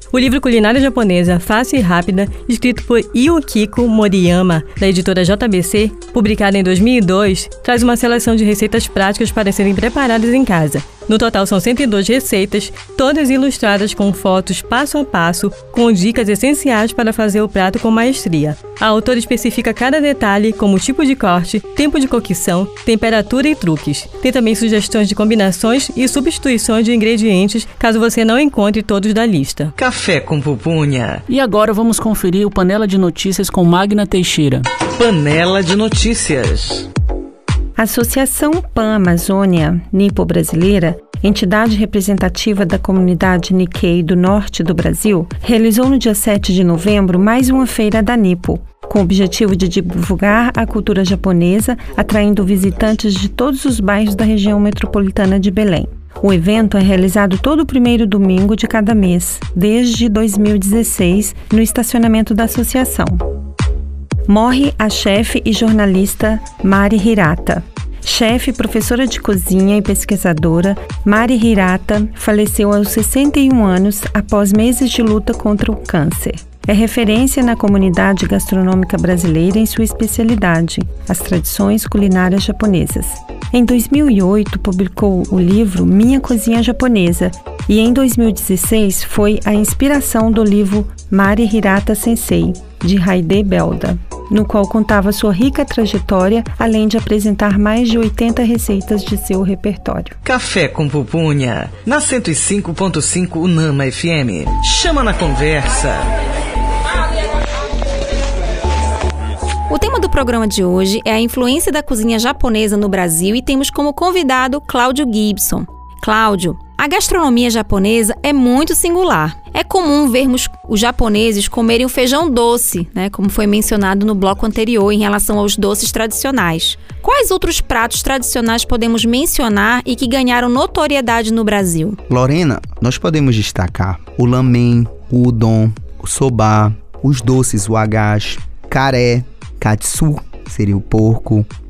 O livro Culinária Japonesa Fácil e Rápida, escrito por Yukiko Moriyama, da editora JBC, publicado em 2002, traz uma seleção de receitas práticas para serem preparadas em casa. No total são 102 receitas, todas ilustradas com fotos passo a passo, com dicas essenciais para fazer o prato com maestria. A autora especifica cada detalhe, como tipo de corte, tempo de cocção, temperatura e truques. Tem também sugestões de combinações e substituições de ingredientes, caso você não encontre todos da lista. Café com pupunha. E agora vamos conferir o Panela de Notícias com Magna Teixeira. Panela de notícias. A Associação Pan Amazônia Nipo-Brasileira, entidade representativa da comunidade Nikkei do norte do Brasil, realizou no dia 7 de novembro mais uma feira da Nipo, com o objetivo de divulgar a cultura japonesa, atraindo visitantes de todos os bairros da região metropolitana de Belém. O evento é realizado todo primeiro domingo de cada mês, desde 2016, no estacionamento da associação. Morre a chefe e jornalista Mari Hirata. Chefe, professora de cozinha e pesquisadora, Mari Hirata faleceu aos 61 anos após meses de luta contra o câncer. É referência na comunidade gastronômica brasileira em sua especialidade, as tradições culinárias japonesas. Em 2008, publicou o livro Minha Cozinha Japonesa e em 2016 foi a inspiração do livro Mari Hirata Sensei, de Haide Belda, no qual contava sua rica trajetória, além de apresentar mais de 80 receitas de seu repertório. Café com pupunha. Na 105.5 Unama FM. Chama na conversa. O tema do programa de hoje é a influência da cozinha japonesa no Brasil e temos como convidado Cláudio Gibson. Cláudio, a gastronomia japonesa é muito singular. É comum vermos os japoneses comerem o feijão doce, né, como foi mencionado no bloco anterior em relação aos doces tradicionais. Quais outros pratos tradicionais podemos mencionar e que ganharam notoriedade no Brasil? Lorena, nós podemos destacar o lamen, o udon, o soba, os doces, o agashi, caré, katsu, seria o porco.